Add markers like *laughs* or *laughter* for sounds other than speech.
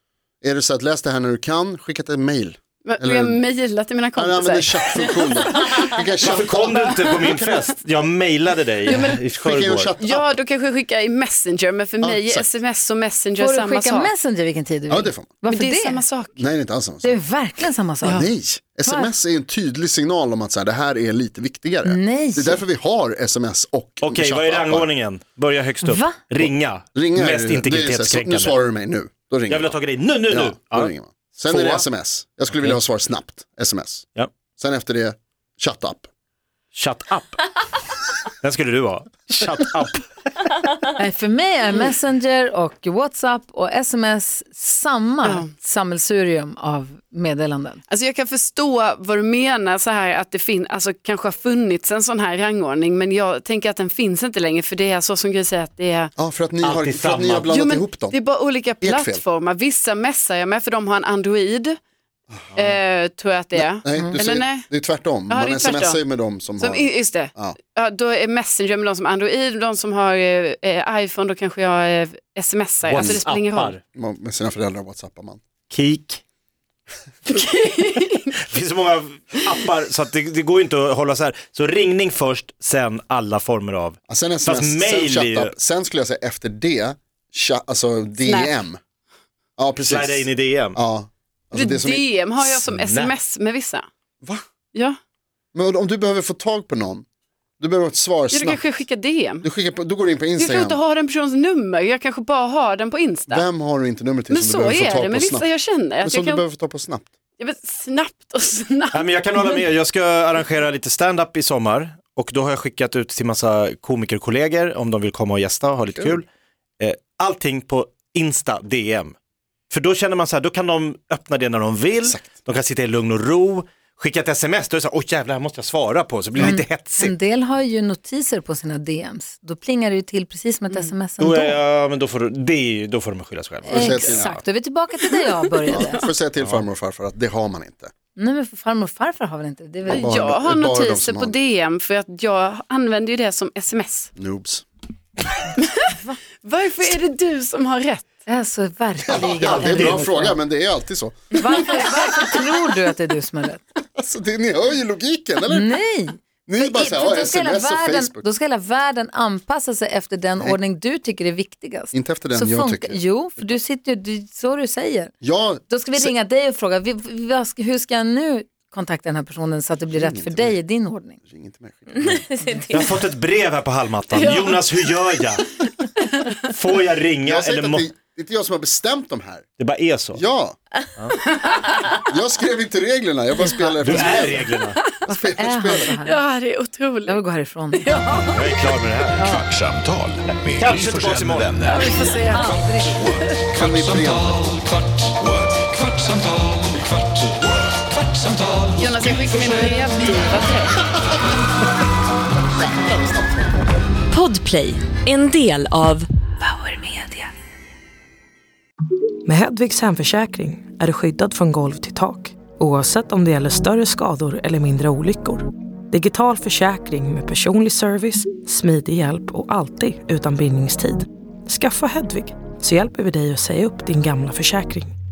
Är det så att läs det här när du kan, skicka ett mail. Men Eller- Jag mejlar till mina Han använder *laughs* kompisar. chattfunktionen. Skicka Varför kom chatt- du *laughs* inte på min fest? Jag mejlade dig i skicka in en förrgår. chatt. Ja, då kanske jag skickar i Messenger, men för mig är exakt. sms och Messenger Får du samma skicka sak. Messenger vilken tid du vill? Ja, det får man. Varför Men det? det är samma sak. Nej, det är inte alls samma sak. Det är verkligen samma sak. Nej, sms är en tydlig signal om att så här, det här är lite viktigare. Nej. Det är därför vi har sms och Okej, vad är chattappar. rangordningen? Börja högst upp. Va? Ringa. Ringa är det- Mest det är så här, Nu integritetskränkande. svarar du mig nu, då ringer Jag vill ha jag. tag i dig nu, nu, nu. Ja, då Ja. ringer man. Sen Tvåa. är det sms. Jag skulle vilja ha svar snabbt. Sms. Ja. Sen efter det, chattapp. Shut *laughs* up. Den skulle du ha. Shut up. *laughs* Nej, för mig är Messenger och WhatsApp och sms samma sammelsurium av meddelanden. Alltså jag kan förstå vad du menar, så här att det fin- alltså, kanske har funnits en sån här rangordning, men jag tänker att den finns inte längre, för det är så som Gry säger att det är Ja, för att ni, har, Alltid för att ni samma. har blandat men ihop dem. Det är bara olika fel. plattformar. Vissa messar jag med för de har en Android, eh, tror jag att det är. Nej, du Eller säger, nej? det är tvärtom. Ja, det är Man tvärtom. smsar ju med dem som, Som, har... i- just det. Ja. Ja, då är Messenger med de som har Android, de som har eh, eh, iPhone, då kanske jag eh, smsar. Alltså det spelar ingen roll. Whatsappar. man- Med sina föräldrar whatsappar man. Kik. *laughs* det finns så många appar så att det, det går ju inte att hålla så här. Så ringning först, sen alla former av. Ja, Sen Fast sms, sen mail är ju- chattapp. Sen skulle jag säga efter det, cha, alltså DM. Ja, precis. Slida in i DM. Ja. Alltså det som är... DM har jag som Snap. sms med vissa. Va? Ja, Men om du behöver få tag på någon, du behöver ett svar ja då snabbt. kanske jag skickar DM. Du, skickar på, du går in på Jag kanske inte Instagram. har den personens nummer, jag kanske bara har den på Insta. Vem har du inte numret till Men som så du behöver få är tag det på med vissa snabbt? jag känner. Men Att som jag du kan, behöver få tag på snabbt. jag vet, snabbt och *laughs* snabbt. Nej, men jag kan hålla med, jag ska arrangera lite stand-up i sommar och då har jag skickat ut till massa komikerkollegor om de vill komma och gästa och ha lite kul. Eh, Allting på Insta DM. För då känner man så här, då kan de öppna det när de vill, de kan sitta i lugn och ro, skicka ett sms, då är det så här, åh jävlar, här måste jag svara på, så blir det lite En hetsigt. del har ju notiser på sina DMs. Då plingar det ju till precis Mm. som ett sms Då, ändå. är, ja, men då, får du, det är, ju- då får de skylla sig själva. Får jag säga till- Exakt, då är vi tillbaka till där jag började. *laughs* Ja, får jag säga till farmor och farfar att det har man inte. Nej men för farmor och farfar har väl inte det? Är väl... Bara- Jag har bara de som notiser har på det. DM för att jag använder ju det som sms. Noobs. Varför är det du som har rätt? Alltså verkligen. Ja, det är en bra fråga, men det är alltid så. Varför, varför tror du att det är du som har rätt? Alltså, det, ni hör ju logiken, eller? Nej, Ni är bara I- så här, Mm. för "Ja, då, ska hela sms och världen, Facebook." då ska hela världen anpassa sig efter den Nej. ordning du tycker är viktigast. Inte efter den så jag funkar- tycker. Jo, för du sitter ju, du- så du säger. Ja, Då ska vi Se- ringa dig och fråga, vi, vi- vad ska- hur ska jag nu kontakta den här personen så att det blir rätt för dig i din ordning? ring inte mig. skicka. Jag har fått ett brev här på hallmattan. Jonas, hur gör *laughs* jag? Får jag ringa? Jag har sagt eller att må- det, det är inte jag som har bestämt de här. det bara är så. Ja. jag skrev inte reglerna, jag bara spelar Du efter är spelet. reglerna. Är han så här? Ja, det är otroligt. Jag vill gå härifrån. Jag är klar med det här. Kvartsamtal med Gry Kanske tillbaks Forssell med imorgon. vänner. Vi får se. Kan ni förenas? Kvartsamtal, kvart, what? kvartsamtal, kvart, what? kvartsamtal, Jonas, jag skickar mina brev vidare till dig. Podplay, en del av Power Media. Med Hedvigs hemförsäkring är du skyddad från golv till tak oavsett om det gäller större skador eller mindre olyckor. Digital försäkring med personlig service, smidig hjälp och alltid utan bindningstid. Skaffa Hedvig så hjälper vi dig att säga upp din gamla försäkring.